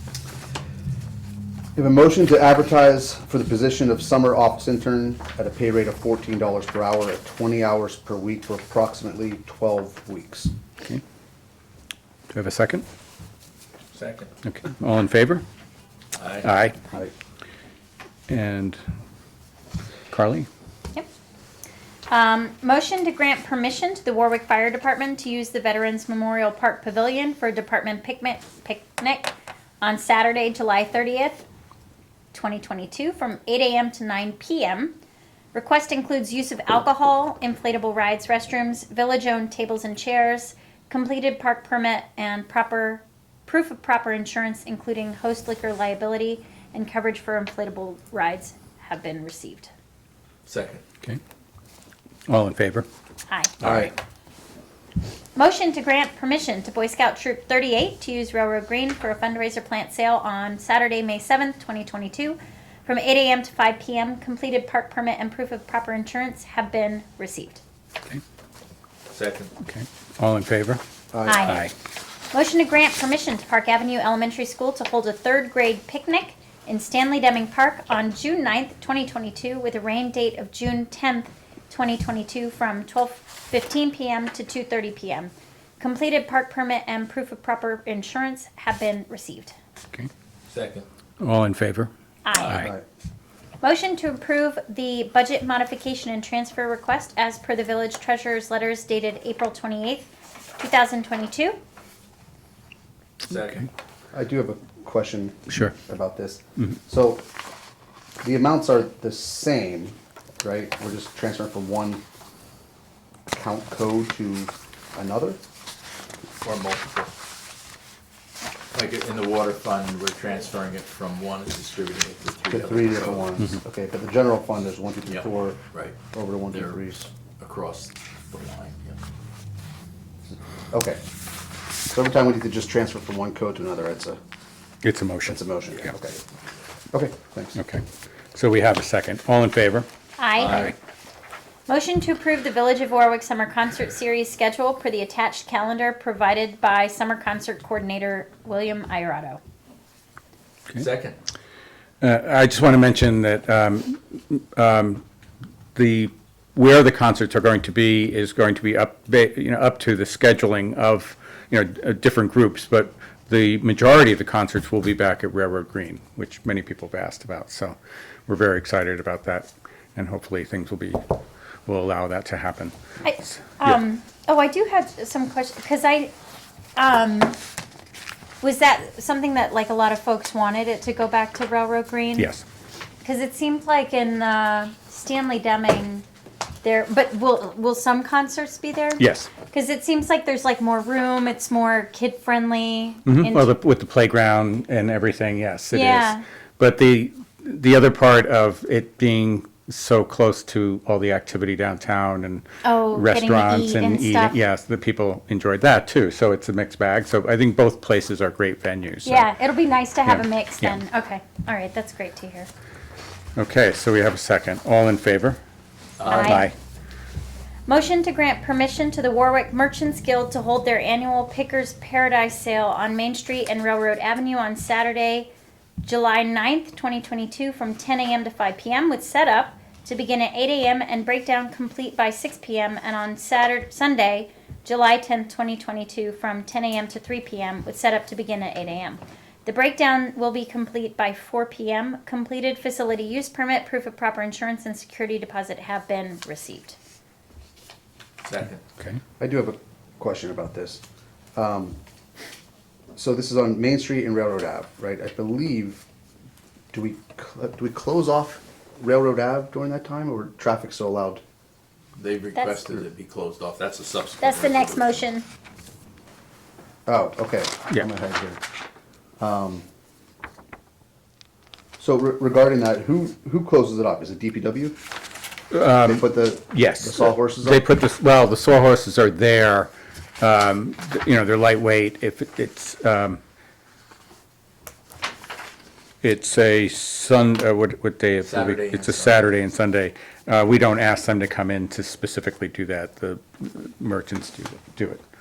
We have a motion to advertise for the position of summer office intern at a pay rate of fourteen dollars per hour at twenty hours per week for approximately twelve weeks. Okay. Do I have a second? Second. Okay, all in favor? Aye. Right. And Carly? Yep. Um, motion to grant permission to the Warwick Fire Department to use the Veterans Memorial Park Pavilion for a department picnic, picnic on Saturday, July thirtieth, twenty twenty-two, from eight AM to nine PM. Request includes use of alcohol, inflatable rides, restrooms, village-owned tables and chairs, completed park permit, and proper, proof of proper insurance, including host liquor liability, and coverage for inflatable rides have been received. Second. Okay. All in favor? Aye. All right. Motion to grant permission to Boy Scout Troop 38 to use Railroad Green for a fundraiser plant sale on Saturday, May 7th, 2022, from 8 a.m. to 5 p.m. Completed park permit and proof of proper insurance have been received. Okay, Second. okay. All in favor? Motion to grant permission to Park Avenue Elementary School to hold a third grade picnic in Stanley Deming Park on June 9th, 2022, with a rain date of June 10th, 2022, from 12:15 p.m. to 2:30 p.m. Completed park permit and proof of proper insurance have been received. Okay. Second. All in favor? Aye. All right. Motion to approve the budget modification and transfer request as per the village treasurer's letters dated April 28th, 2022. Second. I do have a question. Sure. About this. So the amounts are the same, right? We're just transferring from one account code to another? Or multiple. Like in the water fund, we're transferring it from one and distributing it to three. The three others. different So ones, okay, but the general fund is one, two, three, Yeah, four. right. Over to one, two, They're- threes. Across the line, yeah. Okay. So every time we need to just transfer from one code to another, it's a, It's a motion. it's a motion, Yeah. okay. Okay, thanks. Okay. So we have a second. All in favor? Aye. Motion to approve the Village of Warwick Summer Concert Series schedule per the attached calendar provided by Summer Concert Coordinator William Iorato. Okay. Second. Uh, I just want to mention that um, um, the, where the concerts are going to be is going to be up, ba- you know, up to the scheduling of, you know, uh, different groups, but the majority of the concerts will be back at Railroad Green, which many people have asked about, so we're very excited about that, and hopefully things will be, will allow that to happen. I, um, oh, I do have some questions, because I, um, was that something that like a lot of folks wanted it to go back to Railroad Green? Yes. Because it seemed like in uh, Stanley Deming, there, but will, will some concerts be there? Yes. Because it seems like there's like more room, it's more kid-friendly. Mhm. and- Well, the- with the playground and everything, yes, it Yeah. is. But the, the other part of it being so close to all the activity downtown and Oh, getting to restaurants eat and and eating, stuff. yes, the people enjoyed that too. So it's a mixed bag. So I think both places are great venues. so- Yeah, it'll be nice to have Yeah, a mix yeah. then. Okay, all right, that's great to hear. Okay, so we have a second. All in favor? Uh, Aye. Motion to grant permission to the Warwick Merchants Guild to hold their annual Pickers Paradise Sale on Main Street and Railroad Avenue on Saturday, July 9th, 2022, from 10 a.m. to 5 p.m. with setup to begin at 8 a.m. and breakdown complete by 6 p.m. and on Saturday, Sunday, July 10th, 2022, from 10 a.m. to 3 p.m. with setup to begin at 8 a.m. The breakdown will be complete by 4 p.m. Completed facility use permit, proof of proper insurance, and security deposit have been received. Second. Okay, I do have a question about this. Um, So this is on Main Street and Railroad Ave, right? I believe, do we, cl- do we close off Railroad Ave during that time, or traffic's so allowed? They requested it be closed off. That's a subsequent. That's the next resolution. motion. Oh, okay. Yeah. I'm ahead here. Um, So re- regarding that, who, who closes it up? Is it DPW? They put the. Um, yes. The sawhorses up? They put this, well, the sawhorses are there. um, th- You know, they're lightweight. If it- it's, um, it's a Sun, uh, what, what day? of the week? Saturday and It's a Sunday. Saturday and Sunday. Uh, We don't ask them to come in to specifically do that. The merchants do, do it.